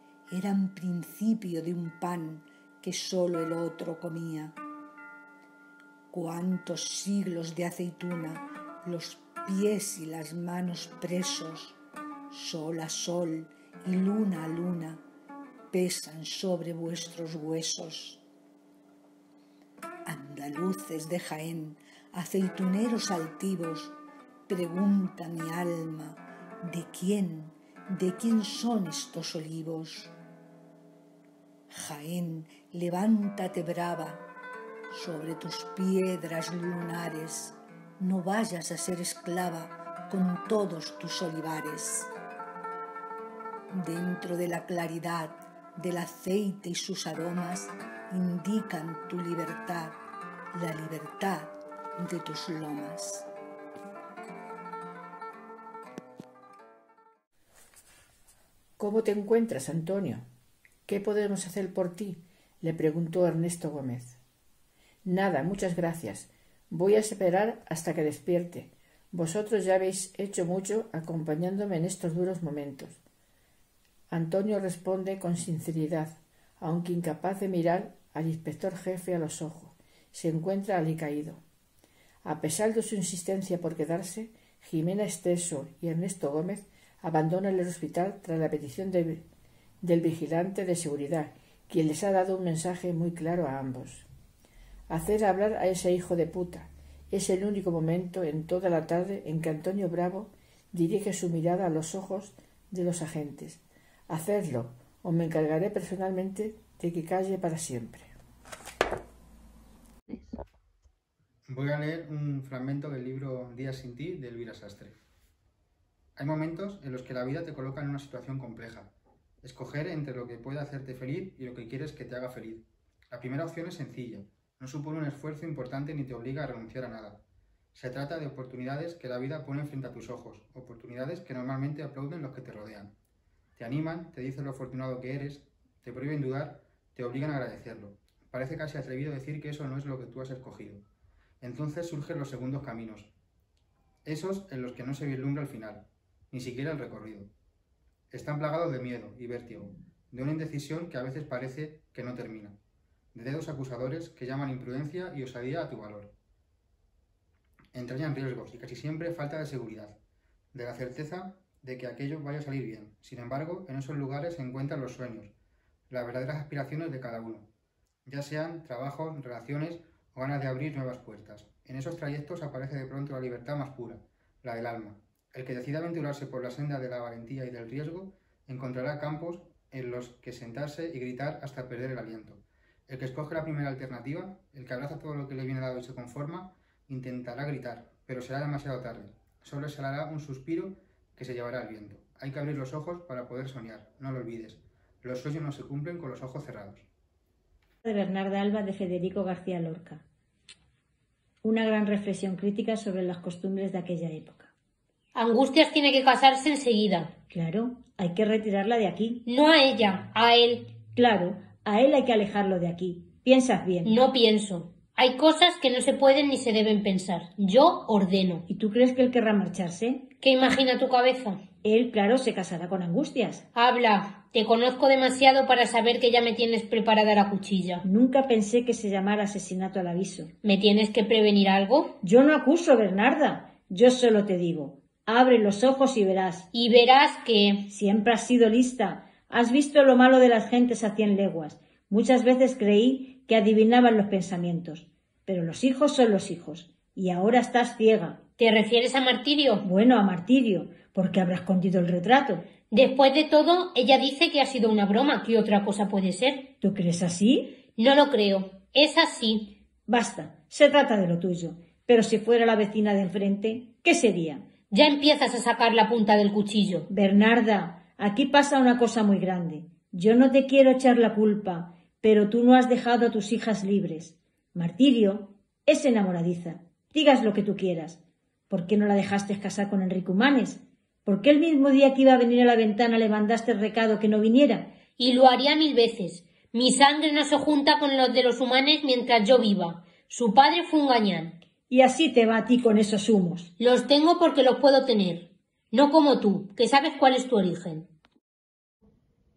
eran principio de un pan que sólo el otro comía. Cuántos siglos de aceituna, los pies y las manos presos, sol a sol y luna a luna, pesan sobre vuestros huesos. Andaluces de Jaén, aceituneros altivos, pregunta mi alma, ¿De quién? ¿De quién son estos olivos? Jaén, levántate brava sobre tus piedras lunares, no vayas a ser esclava con todos tus olivares. Dentro de la claridad del aceite y sus aromas indican tu libertad, la libertad de tus lomas. ¿Cómo te encuentras, Antonio? ¿Qué podemos hacer por ti? le preguntó Ernesto Gómez. Nada, muchas gracias. Voy a esperar hasta que despierte. Vosotros ya habéis hecho mucho acompañándome en estos duros momentos. Antonio responde con sinceridad, aunque incapaz de mirar al inspector jefe a los ojos. Se encuentra alicaído. A pesar de su insistencia por quedarse, Jimena Esteso y Ernesto Gómez abandonan el hospital tras la petición del vigilante de seguridad, quien les ha dado un mensaje muy claro a ambos. Hacer hablar a ese hijo de puta es el único momento en toda la tarde en que Antonio Bravo dirige su mirada a los ojos de los agentes. Hacerlo, o me encargaré personalmente de que calle para siempre. Voy a leer un fragmento del libro Días sin ti de Elvira Sastre. Hay momentos en los que la vida te coloca en una situación compleja. Escoger entre lo que puede hacerte feliz y lo que quieres que te haga feliz. La primera opción es sencilla, no supone un esfuerzo importante ni te obliga a renunciar a nada. Se trata de oportunidades que la vida pone frente a tus ojos, oportunidades que normalmente aplauden los que te rodean. Te animan, te dicen lo afortunado que eres, te prohíben dudar, te obligan a agradecerlo. Parece casi atrevido decir que eso no es lo que tú has escogido. Entonces surgen los segundos caminos, esos en los que no se vislumbra el final, ni siquiera el recorrido. Están plagados de miedo y vértigo, de una indecisión que a veces parece que no termina, de dedos acusadores que llaman imprudencia y osadía a tu valor. Entrañan riesgos y casi siempre falta de seguridad, de la certeza de que aquello vaya a salir bien. Sin embargo, en esos lugares se encuentran los sueños, las verdaderas aspiraciones de cada uno, ya sean trabajos, relaciones o ganas de abrir nuevas puertas. En esos trayectos aparece de pronto la libertad más pura, la del alma. El que decida aventurarse por la senda de la valentía y del riesgo encontrará campos en los que sentarse y gritar hasta perder el aliento. El que escoge la primera alternativa, el que abraza todo lo que le viene dado y se conforma, intentará gritar, pero será demasiado tarde. Solo exhalará un suspiro que se llevará al viento. Hay que abrir los ojos para poder soñar, no lo olvides. Los sueños no se cumplen con los ojos cerrados de Bernarda Alba de Federico García Lorca. Una gran reflexión crítica sobre las costumbres de aquella época. Angustias tiene que casarse enseguida. Claro, hay que retirarla de aquí. No a ella, a él. Claro, a él hay que alejarlo de aquí. Piensas bien. No pienso. Hay cosas que no se pueden ni se deben pensar. Yo ordeno. ¿Y tú crees que él querrá marcharse? ¿Qué imagina tu cabeza? Él, claro, se casará con angustias. Habla. Te conozco demasiado para saber que ya me tienes preparada la cuchilla. Nunca pensé que se llamara asesinato al aviso. ¿Me tienes que prevenir algo? Yo no acuso, Bernarda. Yo solo te digo. Abre los ojos y verás. Y verás que. Siempre has sido lista. Has visto lo malo de las gentes a cien leguas. Muchas veces creí que adivinaban los pensamientos. Pero los hijos son los hijos. Y ahora estás ciega. ¿Te refieres a martirio? Bueno, a martirio. porque habrá escondido el retrato? Después de todo, ella dice que ha sido una broma. ¿Qué otra cosa puede ser? ¿Tú crees así? No lo creo. Es así. Basta. Se trata de lo tuyo. Pero si fuera la vecina de enfrente, ¿qué sería? Ya empiezas a sacar la punta del cuchillo. Bernarda, aquí pasa una cosa muy grande. Yo no te quiero echar la culpa, pero tú no has dejado a tus hijas libres. Martirio es enamoradiza. Digas lo que tú quieras. ¿Por qué no la dejaste casar con Enrique Humanes? ¿Por qué el mismo día que iba a venir a la ventana le mandaste el recado que no viniera? Y lo haría mil veces. Mi sangre no se junta con los de los humanos mientras yo viva. Su padre fue un gañán. Y así te va a ti con esos humos. Los tengo porque los puedo tener. No como tú, que sabes cuál es tu origen.